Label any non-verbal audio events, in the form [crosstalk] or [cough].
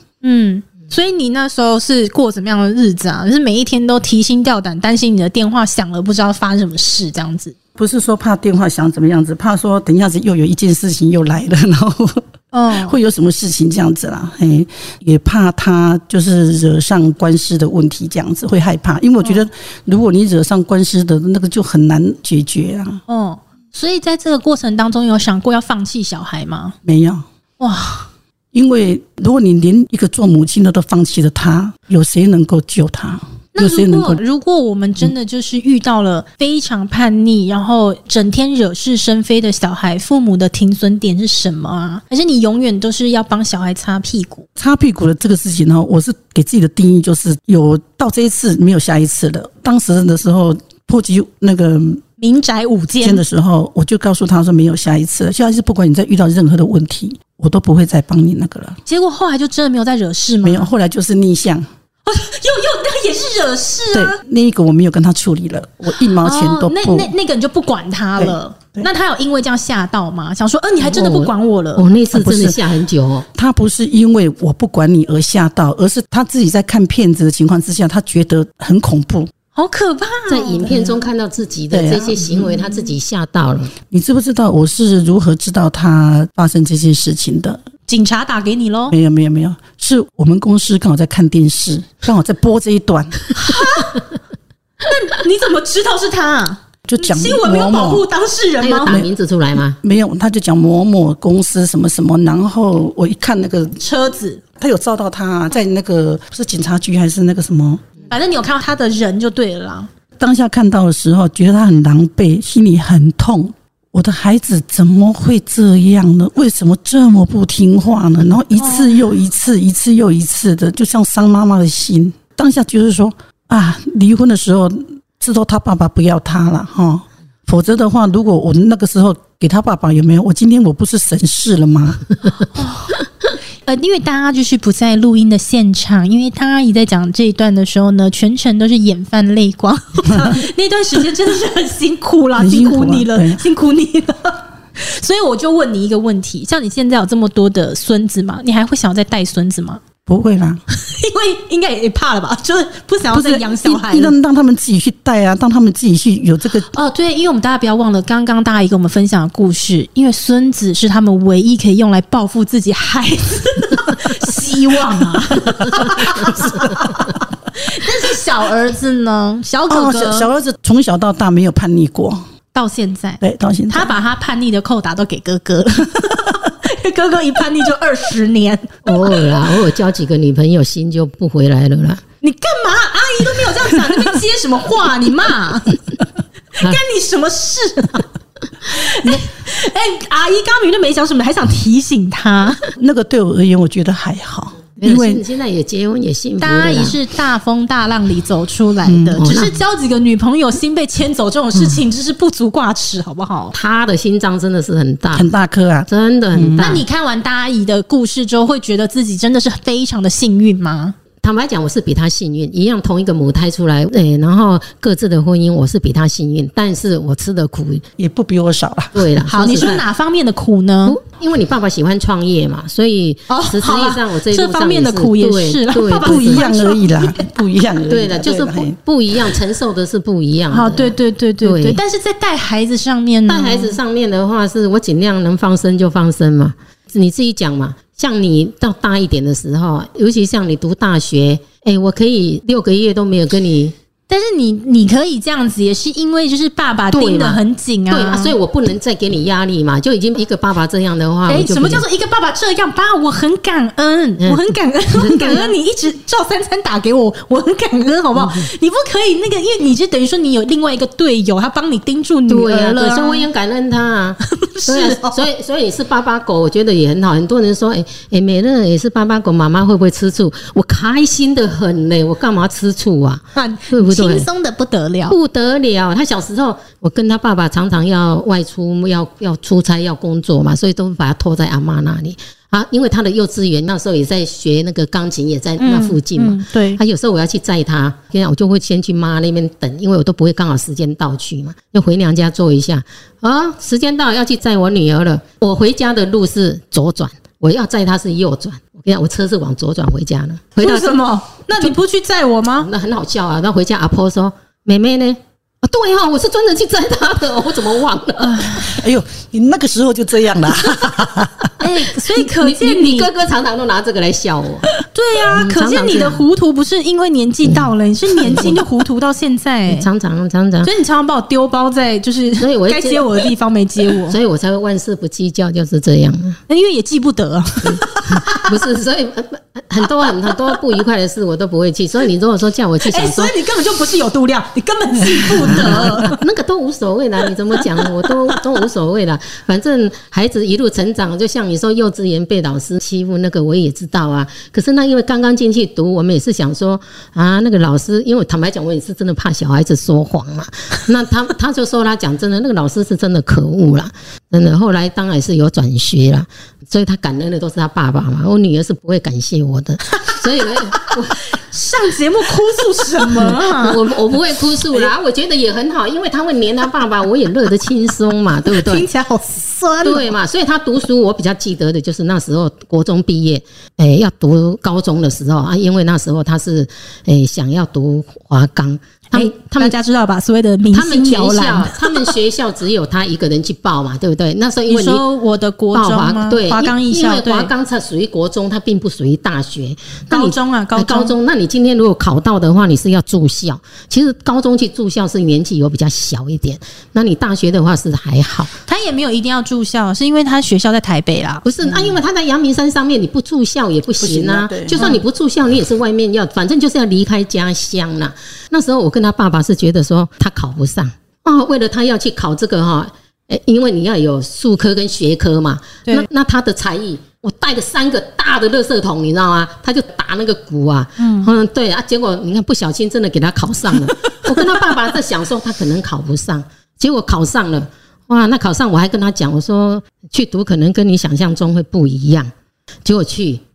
嗯，所以你那时候是过怎么样的日子啊？就是每一天都提心吊胆，担心你的电话响了，不知道发生什么事这样子。不是说怕电话响怎么样子，怕说等一下子又有一件事情又来了，然 [laughs] 后哦，会有什么事情这样子啦，嘿，也怕他就是惹上官司的问题这样子，会害怕，因为我觉哦得如果你惹上官司的那个就很难解决啊，哦，所以在这个过程当中，有想过要放弃小孩吗？没有，哇，因为如果你连一个做母亲的都放弃了他，有谁能够救他？有那谁如能果够？如果我们真的就是遇到了非常叛逆，然后整天惹是生非的小孩，父母的停损点是什么啊？还是你永远都是要帮小孩擦屁股？擦屁股的这个事情呢，我是给自己的定义就是有到这一次没有下一次了。当时的时候破及那个民宅五签间的时候，我就告诉他说没有下一次了，下一次不管你再遇到任何的问题，我都不会再帮你那个了。结果后来就真的没有再惹事吗？没有，后来就是逆向，又又那也是惹事对啊。那一个我没有跟他处理了，我一毛钱都哦，那不。那那个你就不管他了。对对那他有因为这样吓到吗？想说，呃，你还真的不管我了？我哦那次啊不真是的下很久哦，他不是因为我不管你而吓到，而是他自己在看片子的情况之下，他觉得很恐怖。好可怕、哦！在影片中看到自己的对啊嗯这些行为，他自己吓到了。你知不知道我是如何知道他发生这件事情的？警察打给你喽。 [laughs] 没有，没有，没有，是我们公司刚好在看电视，刚好在播这一段， [laughs] 你怎么知道是他、啊？就讲新闻没有某保护某。当事人他有吗？打名字出来吗？没有，他就讲某某公司什么什么，然后我一看那个，车子，他有照到他啊在那个是警察局还是那个什么，反正你有看到他的人就对了啦。当下看到的时候，觉得他很狼狈，心里很痛。我的孩子怎么会这样呢？为什么这么不听话呢？然后一次又一哦次，一次又一次的，就像伤妈妈的心。当下就是说啊，离婚的时候知道他爸爸不要他了哈、否则的话，如果我那个时候给他爸爸有没有？我今天我不是神事了吗？ [laughs] 呃，因为大家就是不在录音的现场，因为他阿姨在讲这一段的时候呢，全程都是眼泛泪光。 [laughs] 那段时间真的是很辛苦啦，很辛辛苦苦啊你了，对辛苦你了。所以我就问你一个问题：像你现在有这么多的孙子嘛，你还会想要再带孙子吗？不会啦， [laughs] 因为应该也怕了吧，就是不想不要是再养小孩一一了。让让他们自己去带啊，让他们自己去有这个哦，对，因为我们大家不要忘了，刚刚大阿姨跟我们分享的故事，因为孙子是他们唯一可以用来报复自己孩子的希望 [laughs] 啊。但是小儿子呢，小哥哦，哥、小小儿子从小到大没有叛逆过，到现在，对，到现在他把他叛逆的扣打都给哥哥 [laughs] 了，因为哥哥一叛逆就二十年。偶尔啦， [laughs] 偶尔交几个女朋友，心就不回来了啦。你干嘛？阿姨都没有这样讲，你在那边接什么 [laughs] 话？你骂，干你什么事啊？ [laughs] 哎、哎阿姨刚明明就没讲什么，还想提醒他。那个对我而言，我觉得还好，没有因为现现在也结婚也幸福大了啦阿姨是大风大浪里走出来的，嗯哦只是交几个女朋友心被牵走这种事情，就是不足挂齿，好不好？她的心脏真的是很大，很大颗啊。真的很大。那你看完大阿姨的故事之后，会觉得自己真的是非常的幸运吗？坦白讲，我是比她幸运，一样同一个母胎出来，对，然后各自的婚姻，我是比她幸运，但是我吃的苦，也不比我少啊了。对 [laughs] 了。好，你实在说？哦哪方面的苦呢？不因为你爸爸喜欢创业嘛，所以哦实际好啦上我这一这路方上面的苦也对是啦对爸爸不一样喜欢而已啦， [laughs] 不一样而已啦。对了，就是对啦哎不嘿不一样，承受的是不一样的。好，对对对对对，对但是在带孩子上面呢，带孩子上面的话，是我尽量能放生就放生嘛，你自己讲嘛。像你到大一点的时候，尤其像你读大学，哎、我可以六个月都没有跟你、但是你你可以这样子，也是因为就是爸爸对嘛盯得很紧啊。对啊，所以我不能再给你压力嘛。就已经一个爸爸这样的话，哎、我就什不么能叫做一个爸爸这样？爸，我很感恩，嗯我很感恩，我很感恩你一直照三餐打给我， [laughs] 我很感恩，好不好？嗯你不可以那个，因为你就等于说你有另外一个队友，他帮你盯住女对儿啊，了对，啊、所以我也感恩 [laughs] 他啊。是对啊哦所以所以你是爸爸狗，我觉得也很好。很多人说，哎、哎，美乐也是爸爸狗，妈妈会不会吃醋？我开心的很呢、我干嘛吃醋啊？啊对不对轻松的不得了。不得了！他小时候，我跟他爸爸常常要外出，要要出差，要工作嘛，所以都把他托在阿妈那里啊。因为他的幼稚园那时候也在学那个钢琴，也在那附近嘛。啊嗯对，他有时候我要去载他，这样我就会先去妈那边等，因为我都不会刚好时间到去嘛，要回娘家坐一下。啊，时间到要去载我女儿了，我回家的路是左转。我要载他是右转，我跟你讲，我车是往左转回家呢。回到为什么？那你不去载我 [laughs] 吗？那很好笑啊！那回家阿婆说：“妹妹呢？”啊，对哈、哦，我是专程去载她的， [laughs] 我怎么忘了？哎呦，你那个时候就这样啦，哎、 [laughs] 所以可见你哥哥常常都拿这个来笑我。对呀、嗯可常见常你这的样糊涂不是因为年纪到了，你是年轻就糊涂到现在、哎 [laughs] 常常常常所，以你常常把我丢包在就是所以我会该接接我的地方没接我， [laughs] 所以我才会万事不计较，就是这样啊。因为也记不得。 [laughs] 不是，所以呃很多很很多不愉快的事我都不会记。所以你如果说叫我去哎、想说所啊以你根本就不是有度量，你根本记不 [laughs] 得。那个都无所谓啦，你怎么讲我都都无所 [laughs] 谓啦。反正孩子一路成长，就像你说幼稚园被老师欺负那个我也知道啊。可是那因为刚刚进去读，我们也是想说啊，那个老师，因为坦白讲，我也是真的怕小孩子说谎 [laughs] 嘛。那他他就说啦，讲真的，那个老师是真的可恶啦，真的。后来当然是有转学啦，所以他感恩的都是他爸爸嘛，我女儿是不会感谢我的，所以呢。我上节目哭诉什么啊？我我不会哭 [laughs] 诉啦，我觉得也很好，因为他会黏他爸爸，我也乐得轻松嘛，对 [laughs] 不听对？起来好啊酸。啊对嘛，所以他读书，我比较记得的就是那时候国中毕业，诶、要读高中的时候啊，因为那时候他是诶、想要读华冈， [laughs] 他们、哎他们大家知道吧？所谓的明他们星学摇校篮， [laughs] 他们学校只有他一个人去报嘛，对不对？那时候因你为你说我的国中吗？对，华冈艺因校，因为对华冈它属于国中，它并不属于大学。那你高中啊高哎中高中，那你今天如果考到的话，你是要住校。其实高中去住校是年纪有比较小一点，那你大学的话是还好，他也没有一定要住校，是因为他学校在台北啦。不是？那、因为他在阳明山上面，你不住校也不行啊。不行啊对就算你不住校，你也是外面要，反正就是要离开家乡啦。那时候我跟他爸爸是觉得说他考不上啊、为了他要去考这个哈、诶因为你要有术科跟学科嘛。对那那他的才艺，我带了三个大的垃圾桶，你知道吗？他就打那个鼓啊，嗯对啊，结果你看不小心真的给他考上 [laughs] 了。我跟他爸爸在想说他可能考不上，结果考上了。哇，那考上我还跟他讲，我说去读可能跟你想象中会不一样。结果去